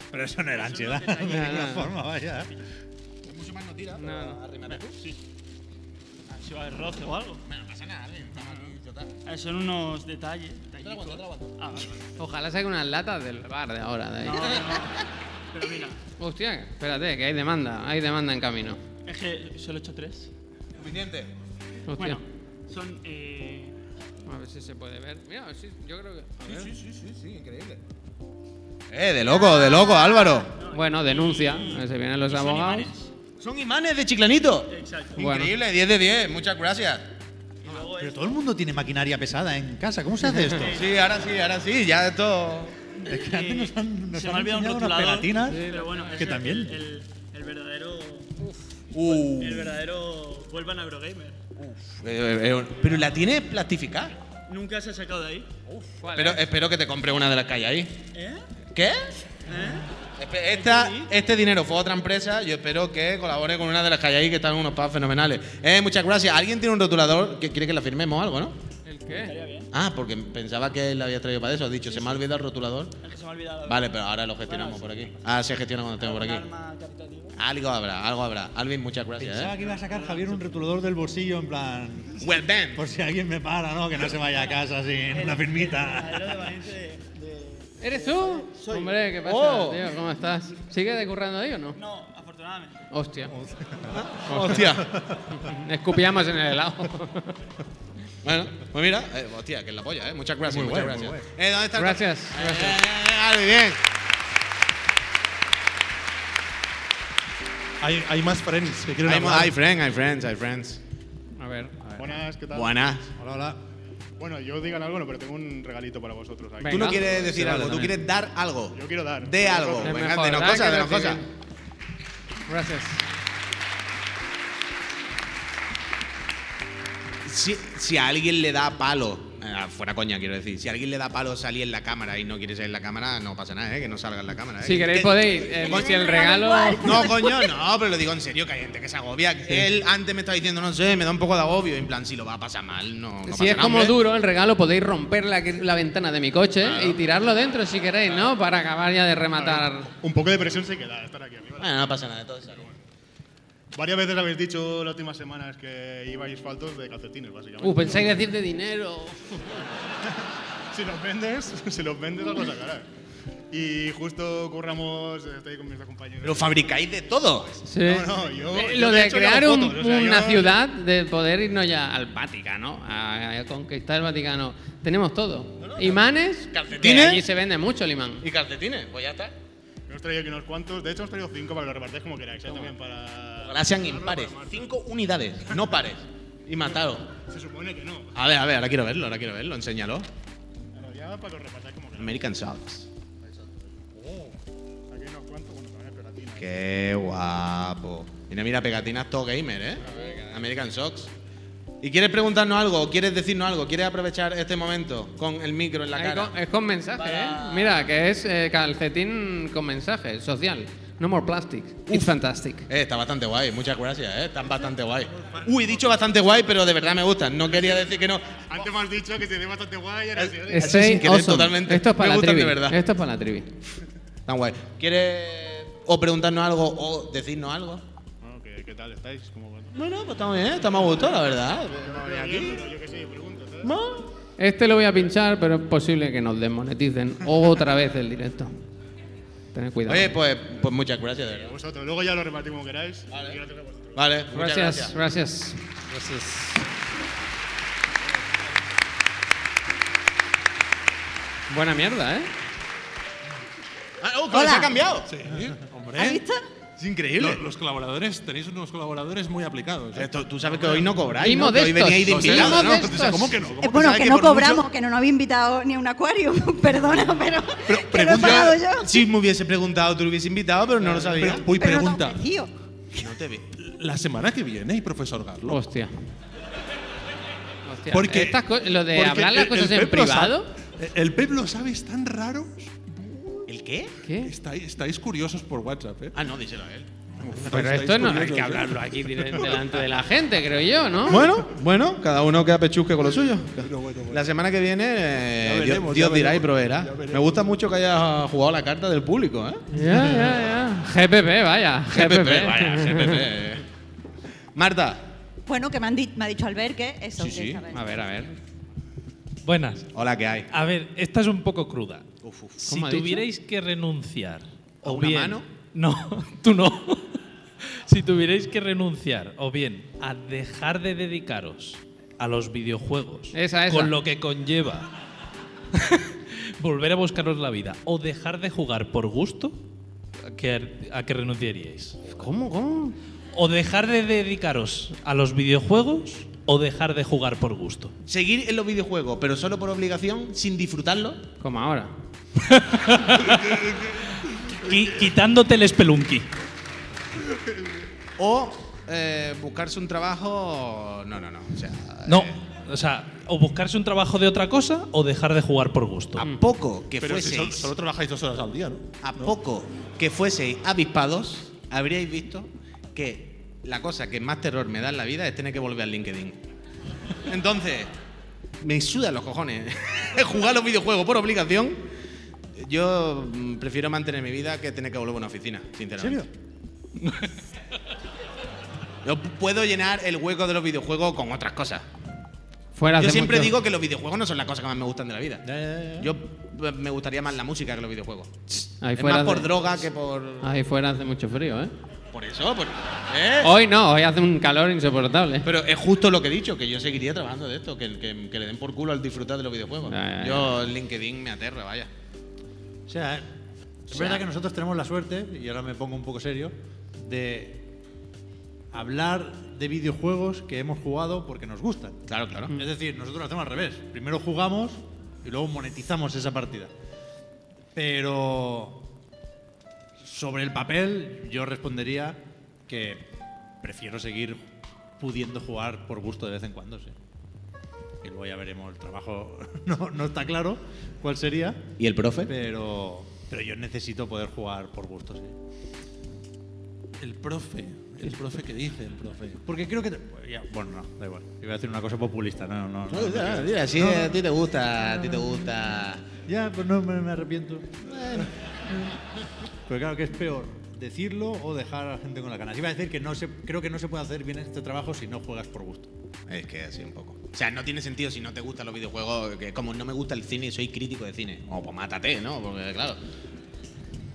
Pero eso no era ansiedad. De ninguna forma, vaya. eh. Mucho más no tira. No, no. Ah, Si va a haber roce o algo. Ah, Son unos detalles. detallitos. Ah, vale, vale. Ojalá saque unas latas del bar de ahora. De ahí. No, no, no. Pero mira, Hostia, espérate, que hay demanda, hay demanda en camino. es que solo he hecho tres. Suficiente. Hostia. Bueno, son. eh, A ver si se puede ver. Mira, sí, yo creo que. a ver. Eh, de loco, de loco, Álvaro. Bueno, denuncia. Se vienen los son abogados. imanes. Son imanes de chiclanito. Exacto. Increíble, 10 de 10. Muchas gracias. Pero todo el mundo tiene maquinaria pesada en casa. ¿Cómo se hace esto? Sí, ahora sí, ahora sí. Ya esto. Es que antes nos han, nos Se han me ha olvidado un enseñado unas rotulador. pegatinas. pero bueno, que ese es también. El, el- el verdadero. Uh. El verdadero. Vuelvan a Eurogamer. Eh, eh, eh, Pero la tienes plastificada. Nunca se ha sacado de ahí. Pero espero que te compre una de las que hay ahí. ¿Eh? ¿Qué? ¿Eh? Espe- Esta, este dinero fue a otra empresa. Yo espero que colabore con una de las que hay ahí que están unos pavos fenomenales. Eh, muchas gracias. ¿Alguien tiene un rotulador que quiere que la firmemos o algo, no? ¿El qué? Estaría bien. Ah, porque pensaba que la había traído para eso. Has dicho, se me ha olvidado el rotulador. Es que se me ha olvidado. Vale, pero ahora lo gestionamos por Bueno, aquí. Ah, se gestiona cuando tengo por Un aquí. arma caritativa. Algo habrá, algo habrá. Alvin, muchas gracias. Pensaba ¿eh? que iba a sacar Javier un rotulador del bolsillo en plan. Well, then. Por si alguien me para, ¿no? Que no se vaya a casa sin una firmita. Verdadero de Valencia de- de- ¿Eres tú? Soy- Hombre, ¿qué pasa, Oh. tío? ¿Cómo estás? ¿Sigue decurrando ahí o no? No, afortunadamente. Hostia. Hostia. Escupíamos en el helado. bueno, pues mira, eh, hostia, que es la polla, ¿eh? Muchas gracias, muchas bueno, muy gracias. Eh, ¿dónde está el- Gracias, Eh, gracias. eh, eh, Alvin, bien. Hay, hay más friends que quieren Hay, hablar. hay friends, hay friends, hay friends. A ver, a ver. Buenas, ¿qué tal? Buenas. Hola, hola. Bueno, yo os digan algo, no, pero tengo un regalito para vosotros aquí. Venga. Tú no quieres decir vale algo, tú también. quieres dar algo. Yo quiero dar. De algo. Es Venga, mejor, denos ¿verdad? cosas, Que denos cosas. recibir. Gracias. Si, si a alguien le da palo, eh, fuera coña quiero decir, si a alguien le da palo salir en la cámara y no quiere salir en la cámara, no pasa nada, ¿eh? Que no salga en la cámara. ¿eh? Si queréis Que- podéis. que- eh, que- si el regalo. No, coño, no, pero lo digo en serio, que hay gente que se agobia. Él antes me estaba diciendo, no sé, me da un poco de agobio. En plan, si lo va a pasar mal, no. no pasa Si es nada, como hombre. duro el regalo, podéis romper la, la ventana de mi coche y tirarlo dentro si queréis, ¿no? Para acabar ya de rematar. Un poco de presión se queda estar aquí arriba. Bueno, no pasa nada, todo es algo. Varias veces habéis dicho las últimas semanas que ibais faltos de calcetines, básicamente. Uh, pensáis decir de dinero. Si los vendes, si los vendes, algo sacarás. Y justo curramos, estoy con mis dos compañeros. Lo fabricáis de todo. Sí. No, no, yo- Eh, yo lo de de hecho le hago crear un- fotos, o sea, una yo- ciudad, de poder irnos ya al Vaticano, a, a conquistar el Vaticano. Tenemos todo. Imanes, y calcetines. allí se vende mucho el imán. ¿Y calcetines? Pues ya está. Os traigo aquí unos cuantos. De hecho, os traigo cinco para que lo repartáis como queráis. ¿eh? También para. Ojalá sean impares. Cinco unidades, no pares. Y matado. Se supone que no. A ver, a ver, ahora quiero verlo, ahora quiero verlo, enséñalo. Pero ya para que lo repartáis como queráis. American Socks. Aquí hay unos cuantos, bueno, también es pegatina. Qué guapo. Mira, mira, pegatinas todo gamer, ¿eh? American Socks. ¿Y quieres preguntarnos algo? o ¿Quieres decirnos algo? ¿Quieres aprovechar este momento con el micro en la Ahí cara? con- es con mensaje, ¿eh? Mira, que es eh, calcetín con mensaje, social. No more plastic. It's fantastic. Eh, está bastante guay, muchas gracias, eh, están bastante guay. Uy, he dicho bastante guay, pero de verdad me gustan. No quería decir que no. Antes me has dicho que se ve bastante guay. Era así, ¿eh? Es- sin Stay querer, totalmente. Esto es para Me la gustan trivi. de verdad. Esto es para la trivi. Tan guay. ¿Quieres o preguntarnos algo o decirnos algo? Bueno, ¿qué, ¿Qué tal estáis? ¿Cómo va? Bueno, pues estamos bien, estamos a gusto, la verdad. Bien, pero Yo qué sé, pregunto, ¿sabes? Este lo voy a pinchar, pero es posible que nos desmoneticen otra vez el directo. Tened cuidado. Oye, pues, pues muchas gracias, de verdad. Vosotros, luego ya lo repartimos como queráis. Y gracias a vosotros. Vale, muchas gracias, gracias. gracias. Buena mierda, ¿eh? Ah, oh, que se ha cambiado. Sí, ¿Has hombre. visto? Es increíble. Los, los colaboradores, tenéis unos colaboradores muy aplicados. ¿eh? Esto- tú sabes que hoy no cobráis, Y ¿no? Que hoy modestos, veníais de o sea, invitados, y Pues ¿no? modestos. O sea, ¿Cómo que no? ¿Cómo Eh, que bueno, sabes que no por mucho- cobramos, que no nos había invitado ni un acuario, perdona, pero, que lo he pregunta- pagado yo. Si me hubiese preguntado, te lo hubiese invitado, pero no lo sabía. Pero, uy, Pero no pregunta. te ofreció. No te vi. La semana que viene, y profesor Garlo. Hostia. Hostia. Porque, estas co- lo de porque hablar las el- el cosas en Pep lo privado. sabe- el Pep lo sabe, es tan raro. ¿El qué? ¿Qué? Estáis, estáis curiosos por WhatsApp, ¿eh? Ah, no, díselo a él. Pero esto no hay que hablarlo aquí dire- delante de la gente, creo yo, ¿no? Bueno, bueno, cada uno queda pechusque con lo suyo. bueno, bueno. La semana que viene, eh, Ya veremos, Dios, ya Dios dirá y veremos, proveerá. ya veremos. Me gusta mucho que haya jugado la carta del público, ¿eh? Ya, ya, ya. GPP, vaya. GPP. vaya, eh. GPP. Marta. Bueno, que me, han di- me ha dicho Albert que eso. Sí, que sí. estaba en- A ver, a ver. Buenas. Hola, ¿qué hay? A ver, esta es un poco cruda. Si ¿Cómo ha dicho? tuvierais que renunciar ¿A o una bien- mano? No, tú no. si tuvierais que renunciar o bien a dejar de dedicaros a los videojuegos, Esa, esa. con lo que conlleva volver a buscaros la vida o dejar de jugar por gusto, ¿a qué, a qué renunciaríais? ¿Cómo, cómo? o dejar de dedicaros a los videojuegos o dejar de jugar por gusto. Seguir en los videojuegos, pero solo por obligación, sin disfrutarlo. Como ahora. Qui- quitándote el spelunky. O eh, buscarse un trabajo. No, no, no. O sea, No, o sea, o buscarse un trabajo de otra cosa o dejar de jugar por gusto. A poco que Pero si fueseis. solo- solo trabajáis dos horas al día, ¿no? A poco que fueseis avispados, habríais visto que la cosa que más terror me da en la vida es tener que volver al LinkedIn. Entonces, me sudan los cojones. Jugar los videojuegos por obligación. Yo mm, prefiero mantener mi vida que tener que volver a una oficina, sinceramente. Yo p- puedo llenar el hueco de los videojuegos con otras cosas. Fuera Yo hace siempre mucho- digo que los videojuegos no son las cosas que más me gustan de la vida. Yo eh, me gustaría más la música que los videojuegos. Ahí es fuera Ah. más por hace- droga que por. Ahí fuera hace mucho frío, ¿eh? Por eso, por. ¿eh? Hoy no, hoy hace un calor insoportable. Pero es justo lo que he dicho, que yo seguiría trabajando de esto, que, que- que le den por culo al disfrutar de los videojuegos. Ya, ya, ya. Yo LinkedIn me aterra, vaya. O sea, es verdad que nosotros tenemos la suerte, y ahora me pongo un poco serio, de hablar de videojuegos que hemos jugado porque nos gustan. Claro, claro. Es decir, nosotros lo hacemos al revés. Primero jugamos y luego monetizamos esa partida. Pero sobre el papel yo respondería que prefiero seguir pudiendo jugar por gusto de vez en cuando, sí. Y luego ya veremos el trabajo. No, no está claro cuál sería. ¿Y el profe? Pero, pero yo necesito poder jugar por gusto, sí. El profe. El profe que dice, el profe. Porque creo que. te- ya, bueno, no, da igual. Iba a decir una cosa populista, no, no. no, no. Pues Mira, sí, No, a ti te gusta, a ti te gusta. Ya, pues no me, me arrepiento. Pero claro, que es peor decirlo o dejar a la gente con la ganas. Iba a decir que no se, creo que no se puede hacer bien este trabajo si no juegas por gusto. Es que así un poco. O sea, no tiene sentido si no te gustan los videojuegos, que como no me gusta el cine y soy crítico de cine. O pues mátate, ¿no? Porque claro.